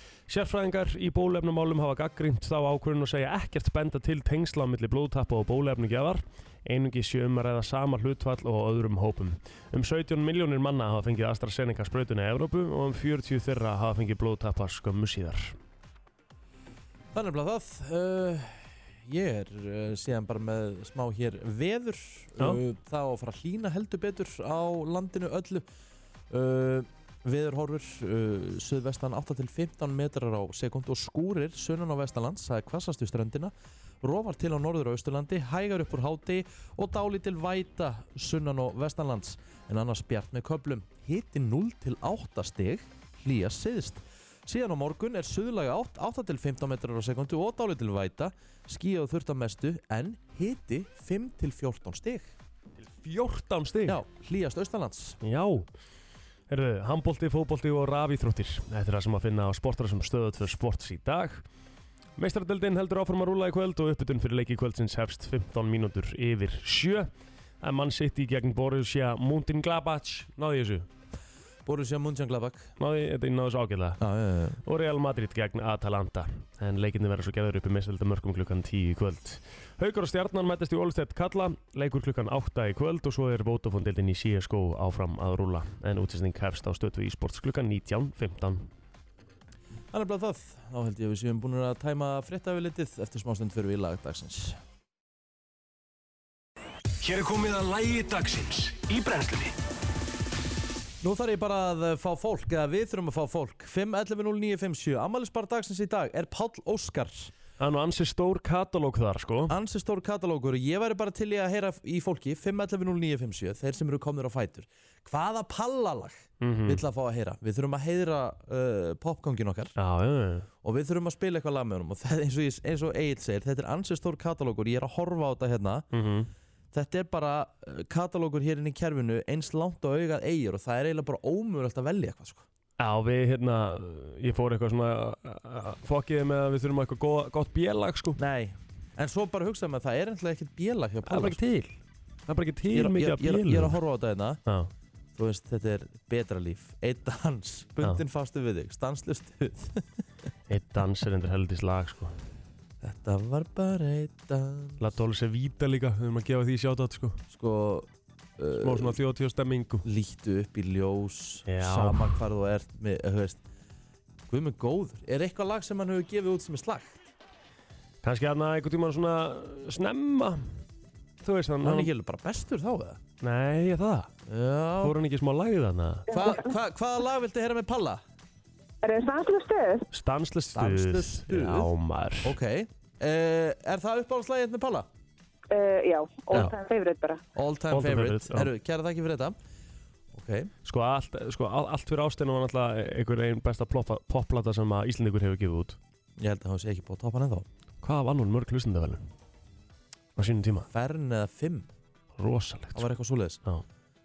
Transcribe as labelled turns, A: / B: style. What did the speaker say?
A: Sérfræðingar í bólefnumálum hafa gaggrínt þá ákvörðun og segja ekkert benda til tengsla á milli blóðtappa og bólefnugjafar, einungi sjöum um að ræða sama hlutfall og á öðrum hópum. Um 17 miljónir manna hafa fengið AstraZeneca sprautuna í Evrópu og um 40 þeirra hafa fengið blóðtappa skömmu síðar.
B: Það er nefnilega það. Uh, ég er uh, síðan bara með smá hér veður.
A: Já.
B: Uh, það á að fara að hlýna heldur betur á landinu öllu. Uh, veðurhorfur, uh, suðvestan 8-15 metrar á sekund og skúrir sunnan á vestanlands, það er hvassastu ströndina. Rófar til á norður og austurlandi, hægar upp úr háti og dálítil væta sunnan og vestanlands. En annars bjart með köplum. Hiti 0-8 stig, hlýja syðst. Síðan á morgun er suðlaga 8, 8 til 15 metrar á sekundu og dálitil væta, skíða og þurft að mestu en hiti 5 til 14 stig.
A: 14 stig?
B: Já, hlýjast austalands.
A: Já. Herðu, handbólti, fótbólti og rafíþróttir. Þetta er það sem að finna á sportar sem stöðut fyrir sports í dag. Meistradeldin heldur áfram að rúla í kvöld og uppbytun fyrir leiki kvöldsins hefst 15 mínútur yfir 7. En mann sitt í gegn Borussia Mönchengladbach. Náði ég þessu?
B: Borussia Mönchengladbach.
A: Náði, þetta ég náði þessu ágæðlega.
B: Já, já, já.
A: og Real Madrid gegn Atalanta en leikinni verður svo geður upp í mestveldamörkum klukkan 10 í kvöld Haugur og Stjarnan mætast í Olstedt Kalla leikur klukkan 8 í kvöld og svo er Votafondildin í CSGO áfram að rúla en útsending hefst á stötu í sports klukkan 19.15
B: Þannig bara það. Þá held ég að við séum búin að tæma fréttafilitið eftir smástund fyrir við í lagdagsins.
C: Hér er komið að lægi dagsins í brennslunni
B: Nú þarf ég bara að eh, fá fólk, eða við þurfum að fá fólk. 5.11.09.57, ammælisbar dagsins í dag er Páll Óskar.
A: Það er nú ansi stór katalóg þar sko
B: ansi stór katalógur og ég væri bara til í að heyra í fólki 5.11.09.57, þeir sem eru komnir á fætur hvaða pallalag
A: mm
B: vill að fá að heyra við þurfum að heyra uh, popkongin okkar
A: Já, já, já.
B: og við þurfum að spila eitthvað lag með honum og það, eins og, ég- eins og Egil segir, þetta er ansi stór katalógur ég er að horfa á þetta hérna
A: Mhm.
B: þetta er bara uh, katalógur hér inn í kerfinu eins langt á augað eigir og það er eiginlega bara ómögulegt að velja eitthvað sko.
A: Já, við hérna, ég fór eitthvað svona fokkiði með að við þurfum eitthvað góð, gott bjellag sko
B: nei, en svo bara hugsaðum að það er eitthvað ekkert bjelag hjá
A: Það er bara
B: pallag
A: ekki til Það er bara ekki
B: ég,
A: til
B: er- ég,
A: mikið
B: er-
A: að
B: ég, er- ég er að
A: bjellag
B: horfa á þetta hérna
A: Já,
B: þú veist, þetta er betra líf einn dans, bundin fastu við þig stanslust stuð
A: eitt dans er endur heldis lag sko
B: þetta var bara einn dans
A: La Dolce Vita líka, við erum að gefa því sjátat sko
B: sko
A: Má
B: uh,
A: svona 30 stemmingu
B: lítu upp í ljós
A: Já.
B: sama hvar þú ert með, þú veist Guð með góður, er eitthvað lag sem hann hefur gefið út sem er slag?
A: Kannski hann að einhvern tímann svona uh, snemma Þú veist hann,
B: Hann er ekki alveg bara bestur þá eða?
A: Nei, ég það
B: Já
A: Fór hann ekki í smá lagið hann að
B: hva, hva, Hvaða lag viltu heyra með Palla?
D: Er það stanslust stuð?
A: Stansless stuð
B: Stanslaust stuð.
A: Já maður
B: Ok uh, Er það uppáhaldslagið með Palla?
D: Uh, já, all time favorite bara.
B: All time
A: All time
B: favorite,
A: favorite, já.
B: Herru, kæra þakki fyrir þetta Ok
A: Sko allt, sko, all, allt fyrir ástæðinu var náttúrulega e-, einhver einn besta ploppa- popplata sem að Íslandingur hefur gefið út
B: Ég held að hann sé ekki búið að topa hann ennþá
A: Hvað var nú mörg hlustendavælun? Á sínum tíma
B: Fern eða fimm
A: Rosalegt sko.
B: Það var eitthvað svoleiðis
A: Já.